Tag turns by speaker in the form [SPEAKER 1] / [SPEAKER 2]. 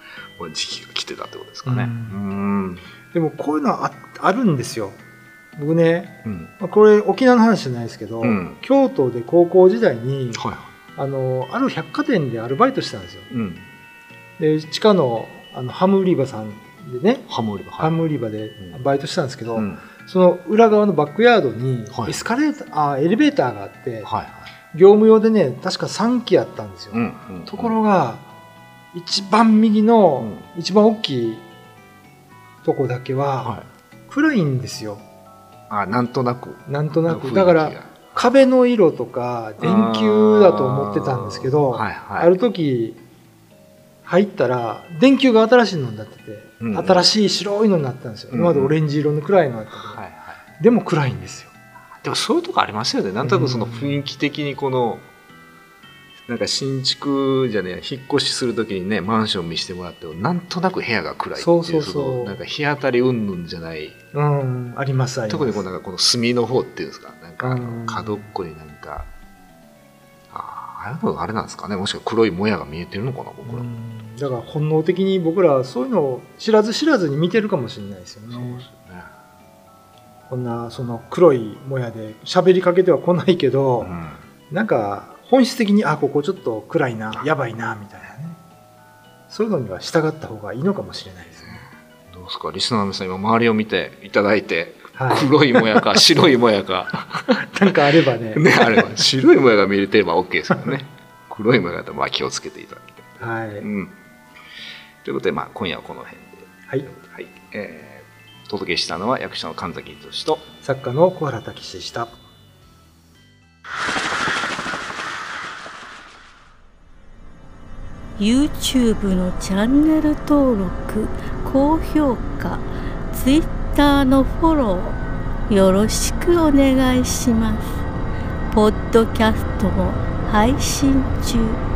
[SPEAKER 1] もう時期が来てたってことですかね。
[SPEAKER 2] う
[SPEAKER 1] うんん。
[SPEAKER 2] でもこういうのはああるんですよ僕ね
[SPEAKER 1] うん。
[SPEAKER 2] まあこれ沖縄の話じゃないですけど、
[SPEAKER 1] うん
[SPEAKER 2] 京都で高校時代に
[SPEAKER 1] はいは
[SPEAKER 2] あのある百貨店でアルバイトしてたんですよ
[SPEAKER 1] い。うん。
[SPEAKER 2] で地下のあのハム売り場さんでね
[SPEAKER 1] ハモリが。
[SPEAKER 2] ハム売り場で
[SPEAKER 1] うん
[SPEAKER 2] バイトしてたんですけど、
[SPEAKER 1] うん。
[SPEAKER 2] その裏側のバックヤードに
[SPEAKER 1] はい
[SPEAKER 2] エスカレーター、あエレベーターがあって、
[SPEAKER 1] はいはい。
[SPEAKER 2] 業務用でね確か3機あったんですよ、
[SPEAKER 1] うん。うん
[SPEAKER 2] ところが一番右の一番大きいとこだけは
[SPEAKER 1] はい。
[SPEAKER 2] 暗いんですよ、
[SPEAKER 1] あ、なんとなく。
[SPEAKER 2] なんとな
[SPEAKER 1] 雰囲
[SPEAKER 2] く
[SPEAKER 1] 気が
[SPEAKER 2] だから壁の色とか電球だと思ってたんですけどあ,、
[SPEAKER 1] はいはい。
[SPEAKER 2] る時入ったら電球が新しいのになってて、
[SPEAKER 1] うんうん
[SPEAKER 2] 新しい白いのになってたんですよ、
[SPEAKER 1] うんうん
[SPEAKER 2] 今までオレンジ色の暗いのだったけど、
[SPEAKER 1] はいはい。
[SPEAKER 2] でも暗いんですよ
[SPEAKER 1] でもそういうとこありますよね。なんとなくその雰囲気的にこの。なんか新築じゃねえや引っ越しするときにねマンション見せてもらってもなんとなく部屋が暗いっていう
[SPEAKER 2] そうそうそう
[SPEAKER 1] のなんか日当たり云々じゃない
[SPEAKER 2] うんありますあります
[SPEAKER 1] 特にこうなんかこの墨の方っていうんですかなんかあ
[SPEAKER 2] うん
[SPEAKER 1] の角っこになんかあーあれのあれなんですかねもしくは黒いもやが見えてるのかな僕ら、
[SPEAKER 2] うんだから本能的に僕らはそういうのを知らず知らずに見てるかもしれないですよね
[SPEAKER 1] そうですよね、
[SPEAKER 2] こんなその黒いもやで喋りかけては来ないけど、
[SPEAKER 1] うん
[SPEAKER 2] なんか本質的にあここちょっと暗いなやばいなみたいなねそういうのには従った方がいいのかもしれないですね、
[SPEAKER 1] どうですかリスナーの皆さん今周りを見ていただいて
[SPEAKER 2] はい、
[SPEAKER 1] 黒いもやか白いもやか
[SPEAKER 2] なんかあればね
[SPEAKER 1] ねあれば白いもやが見れてれば OK ですけど ね黒いもやだとまあ気をつけていただきたい、
[SPEAKER 2] はい、
[SPEAKER 1] うん、ということでまあ今夜はこの辺で、
[SPEAKER 2] はい、
[SPEAKER 1] はいえー、お届けしたのは役者の神崎俊と
[SPEAKER 2] 作家の小原武史でした
[SPEAKER 3] ー YouTube のチャンネル登録高評価 Twitter のフォローよろしくお願いしますポッドキャストも配信中